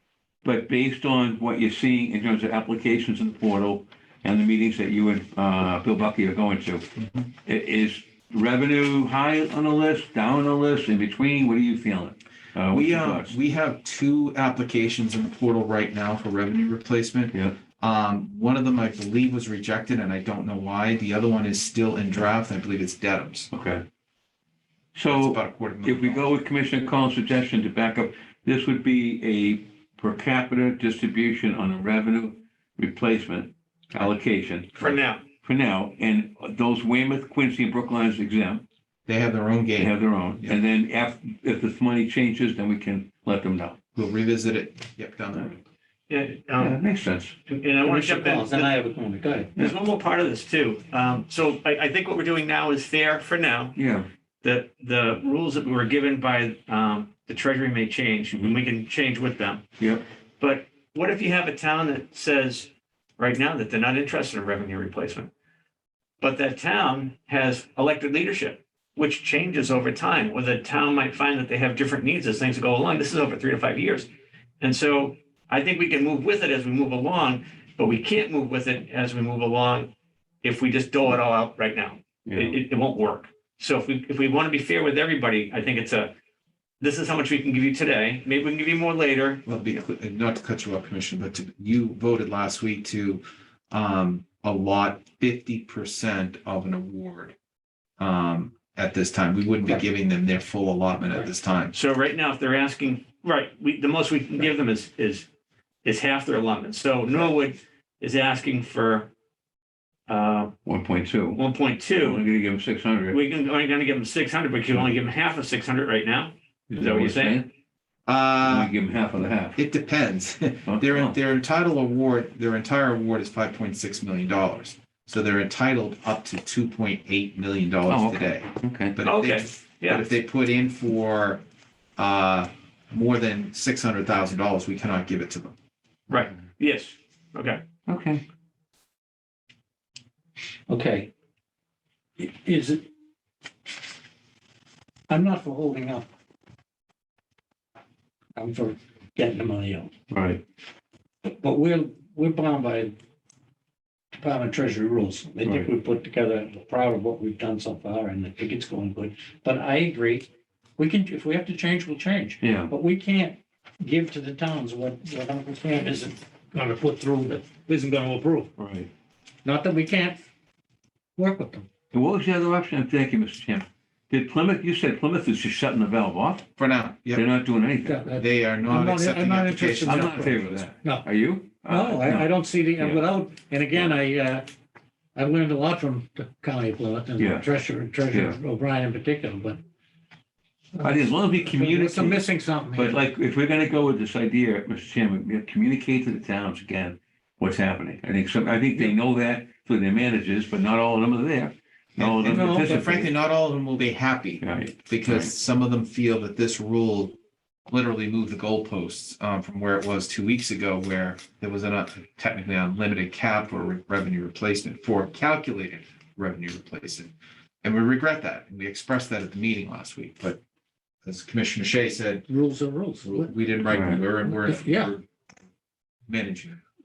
But based on what you're seeing in terms of applications in the portal and the meetings that you and uh, Bill Bucky are going to, Mm-hmm. i- is revenue high on the list, down on the list, in between? What are you feeling? Uh, what's We, your uh, thoughts? we have two applications in the portal right now for revenue replacement. Yeah, Um, one of them, I believe, was rejected and I don't know why. The other one is still in draft. I believe it's Dedham's. okay. It's So. about a quarter million. If we dollars. go with Commissioner Collins' suggestion to back up, this would be a per capita distribution on a revenue replacement allocation For now. for now. And those Weymouth, Quincy, and Brookline is exempt. They have their own They game. have their own. And then if, if this money changes, then we can let them know. We'll revisit it. Yep, down the road. And, Yeah, um, That makes sense. and I want to jump in. Then I have a comment. Go ahead. There's one more part of this too. Um, so I, I think what we're doing now is fair for now. Yeah, The, the rules that we were given by, um, the treasury may change and we can change with them. Yep. But what if you have a town that says right now that they're not interested in revenue replacement? But that town has elected leadership, which changes over time, or the town might find that they have different needs as things go along. This is over three to five years. And so I think we can move with it as we move along, but we can't move with it as we move along if we just dole it all out right now. It, yeah, it, it won't work. So if we, if we want to be fair with everybody, I think it's a, this is how much we can give you today. Maybe we can give you more later. Well, be, cl- not to cut you off, Commissioner, but to- you voted last week to um, allot fifty percent of an award um, at this time. We wouldn't be Right. giving them their full allotment at this time. So right now, if they're asking, right, we, the most we can give them is, is, is half their allotment. So Norwood is asking for, uh, one point two. one point We're two. only gonna give them six hundred. We can, only gonna give them six hundred, but you only give them half of six hundred right now. that what you're saying? Uh, Uh, We give them half of the half. it depends. Huh? Their, Oh, their entitled award, their entire award is five point six million dollars. So they're entitled up to two point eight million Oh, dollars okay. today. Okay, But if Okay, they, yeah. but if they put in for, uh, more than six hundred thousand dollars, we cannot give it to them. Yes, okay. okay. Okay. I- Is it? I'm not for holding up. I'm for getting the money out, All right, but we're, we're bound by Department of Treasury rules. I think Right. we put together, we're proud of what we've done so far and I think it's going good. But I agree, we can, if we have to change, we'll change. yeah, But we can't give to the towns what, what Uncle Sam isn't gonna put through, that isn't gonna approve. all right. Not that we can't work with them. And what was the other option? Thank you, Mr. Chairman. Did Plymouth, you said Plymouth is just shutting the valve off? For now, They're yeah, not doing anything. No, they are I'm not not- I'm accepting not applications. interested in I'm not in favor of that. No. Are you? oh, Uh, I, I don't see the, Yeah. without, and again, I, uh, I've learned a lot from the county of Plymouth Yeah. and Treasurer, Treasurer O'Brien in particular, but. I think as long as we There's some communicate, missing something. but here. like, if we're gonna go with this idea, Mr. Chairman, we have to communicate to the towns again what's happening. I think some, I think they know that through their managers, but not all of them are there. Not all of them And- and participate. Frankly, not all of them will be happy. Right, because Right. some of them feel that this rule literally moved the goalposts um, from where it was two weeks ago, where there was a technically unlimited cap for re- revenue replacement for calculated revenue replacement. And we regret that. And we expressed that at the meeting last week. But as Commissioner Shea said, Rules are rules. we did right. Right. We're, we're, Yeah. we're managing. it.